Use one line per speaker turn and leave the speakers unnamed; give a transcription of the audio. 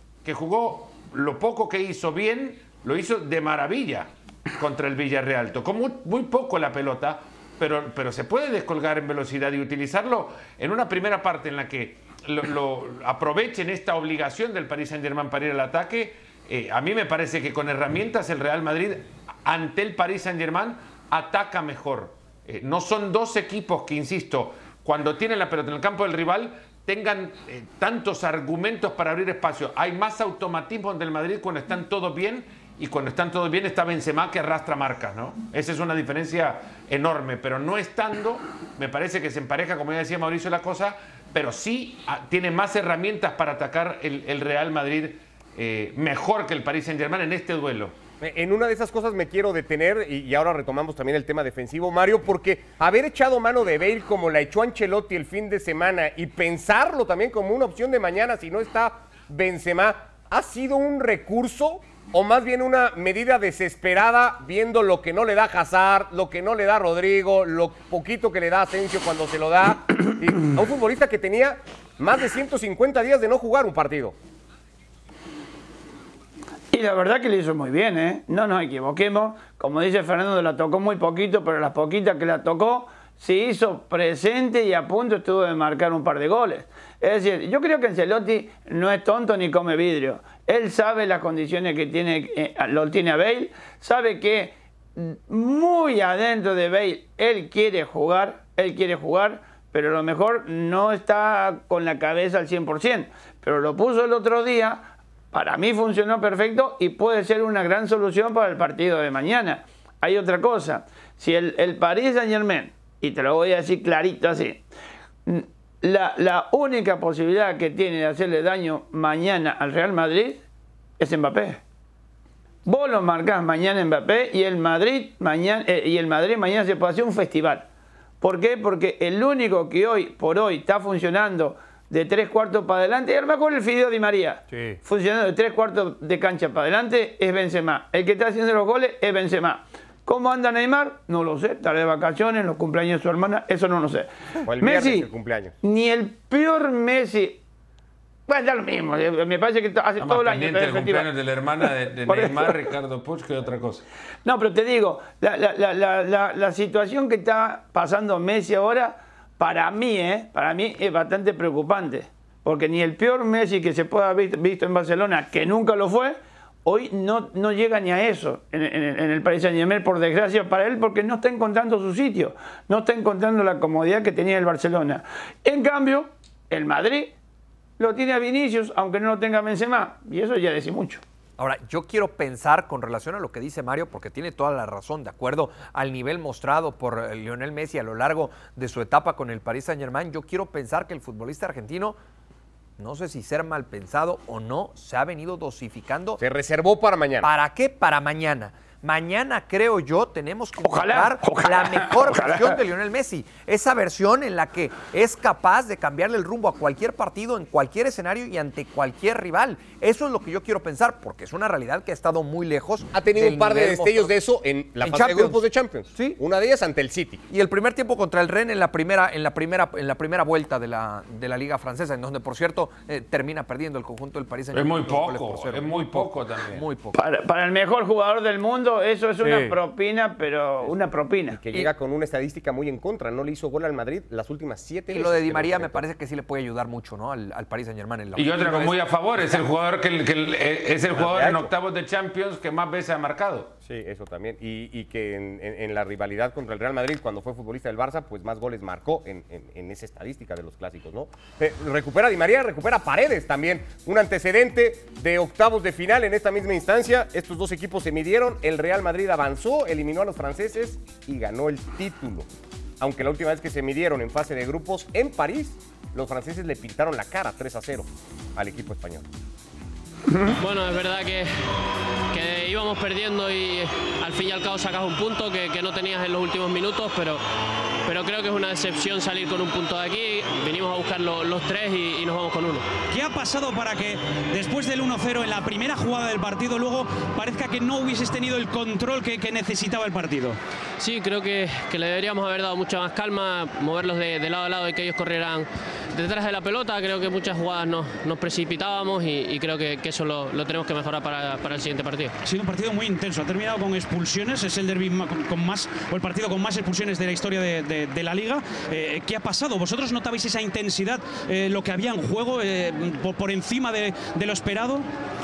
que jugó lo poco que hizo bien, lo hizo de maravilla contra el Villarreal. Tocó muy poco la pelota, pero, pero se puede descolgar en velocidad y utilizarlo en una primera parte en la que lo, aprovechen esta obligación del Paris Saint-Germain para ir al ataque. Eh, a mí me parece que con herramientas el Real Madrid ante el Paris Saint-Germain ataca mejor. Eh, no son dos equipos que, insisto, cuando tienen la pelota en el campo del rival tengan eh, tantos argumentos para abrir espacio. Hay más automatismo del Madrid cuando están todos bien y cuando están todos bien está Benzema que arrastra marcas, ¿no? Esa es una diferencia enorme, pero no estando, me parece que se empareja, como ya decía Mauricio, la cosa pero sí ah, tiene más herramientas para atacar el, Real Madrid eh, mejor que el Paris Saint-Germain en este duelo.
En una de esas cosas me quiero detener y, ahora retomamos también el tema defensivo, Mario, porque haber echado mano de Bale como la echó Ancelotti el fin de semana y pensarlo también como una opción de mañana si no está Benzema, ha sido un recurso o más bien una medida desesperada viendo lo que no le da Hazard, lo que no le da Rodrigo, lo poquito que le da Asensio cuando se lo da, a un futbolista que tenía más de 150 días de no jugar un partido.
Y la verdad que le hizo muy bien, ¿eh? No nos equivoquemos. Como dice Fernando, la tocó muy poquito, pero las poquitas que la tocó se hizo presente y a punto estuvo de marcar un par de goles. Es decir, yo creo que Ancelotti no es tonto ni come vidrio. Él sabe las condiciones que tiene, eh, lo tiene a Bale, sabe que muy adentro de Bale él quiere jugar, él quiere jugar, pero a lo mejor no está con la cabeza al 100%. Pero lo puso el otro día, para mí funcionó perfecto y puede ser una gran solución para el partido de mañana. Hay otra cosa, si el, el Paris Saint Germain, y te lo voy a decir clarito así, la, única posibilidad que tiene de hacerle daño mañana al Real Madrid es Mbappé. Vos lo marcás mañana Mbappé y el Madrid mañana, eh, y el Madrid mañana se puede hacer un festival. ¿Por qué? Porque el único que hoy por hoy está funcionando de tres cuartos para adelante, y a lo mejor el Fideo Di María, funcionando de tres cuartos de cancha para adelante, es Benzema. El que está haciendo los goles es Benzema. ¿Cómo anda Neymar? No lo sé. Estará de vacaciones, los cumpleaños de su hermana, eso no lo sé. Messi,
cumpleaños.
ni el peor Messi. Bueno, da lo mismo. Eh, me parece que hace todo el año.
el cumpleaños de la hermana de, Neymar, Ricardo Puch, que otra cosa.
No, pero te digo, la, situación que está pasando Messi ahora, para mí, ¿eh? para mí es bastante preocupante. Porque ni el peor Messi que se pueda haber visto en Barcelona, que nunca lo fue, hoy no, no llega ni a eso en, el país Saint por desgracia para él, porque no está encontrando su sitio, no está encontrando la comodidad que tenía el Barcelona. En cambio, el Madrid lo tiene a Vinicius, aunque no lo tenga Benzema, y eso ya dice mucho.
Ahora, yo quiero pensar con relación a lo que dice Mario, porque tiene toda la razón, de acuerdo al nivel mostrado por eh, Lionel Messi a lo largo de su etapa con el Paris Saint Germain, yo quiero pensar que el futbolista argentino no sé si ser mal pensado o no, se ha venido dosificando.
Se reservó para mañana.
¿Para qué? Para mañana. Mañana, creo yo, tenemos que ojalá, la mejor versión de Lionel Messi. Esa versión en la que es capaz de cambiarle el rumbo a cualquier partido, en cualquier escenario y ante cualquier rival. Eso es lo que yo quiero pensar, porque es una realidad que ha estado muy lejos.
Ha tenido un par de destellos de eso en la fase de grupos de Champions. Sí. Una de ellas ante el City.
Y el primer tiempo contra el Rennes en la primera, en la primera, en la primera vuelta de la, de la Liga Francesa, en donde, por cierto, eh, termina perdiendo el conjunto del París.
Es muy poco, es muy poco también.
Muy poco. para el mejor jugador del mundo eso es
Sí.
una propina, pero una propina.
Que llega con una estadística muy en contra. No le hizo gol al Madrid las últimas siete
Y lo de Di María me parece que sí le puede ayudar mucho, ¿no? Al, al Paris Saint Germain.
Y otra muy a favor, es el jugador que, que el- es el jugador en octavos de Champions que más veces ha marcado.
Sí, eso también. Y, que en, la rivalidad contra el Real Madrid, cuando fue futbolista del Barça, pues más goles marcó en, esa estadística de los clásicos, ¿no? Recupera Di María, recupera Paredes también. Un antecedente de octavos de final en esta misma instancia. Estos dos equipos se midieron. El Real Madrid avanzó, eliminó a los franceses y ganó el título. Aunque la última vez que se midieron en fase de grupos en París, los franceses le pintaron la cara 3 a 0 al equipo español.
Bueno, es verdad que, que íbamos perdiendo y al fin y al cabo sacas un punto que, que no tenías en los últimos minutos, pero, pero creo que es una decepción salir con un punto de aquí. Vinimos a buscar lo- los tres y, y nos vamos con uno.
¿Qué ha pasado para que después del 1-0 en la primera jugada del partido luego parezca que no hubieses tenido el control que, que necesitaba el partido?
Sí, creo que, que le deberíamos haber dado mucha más calma, moverlos de, de lado a lado y que ellos corrieran detrás de la pelota. Creo que muchas jugadas nos, nos precipitábamos y, y creo que, que eso lo, lo tenemos que mejorar para, para el siguiente partido.
Ha sido un partido muy intenso, ha terminado con expulsiones, es el derbi con, con más, o el partido con más expulsiones de la historia de, de- de la liga. Eh, ¿Qué ha pasado? ¿Vosotros notabais esa intensidad, eh, lo que había en juego, eh, por, por encima de, de lo esperado?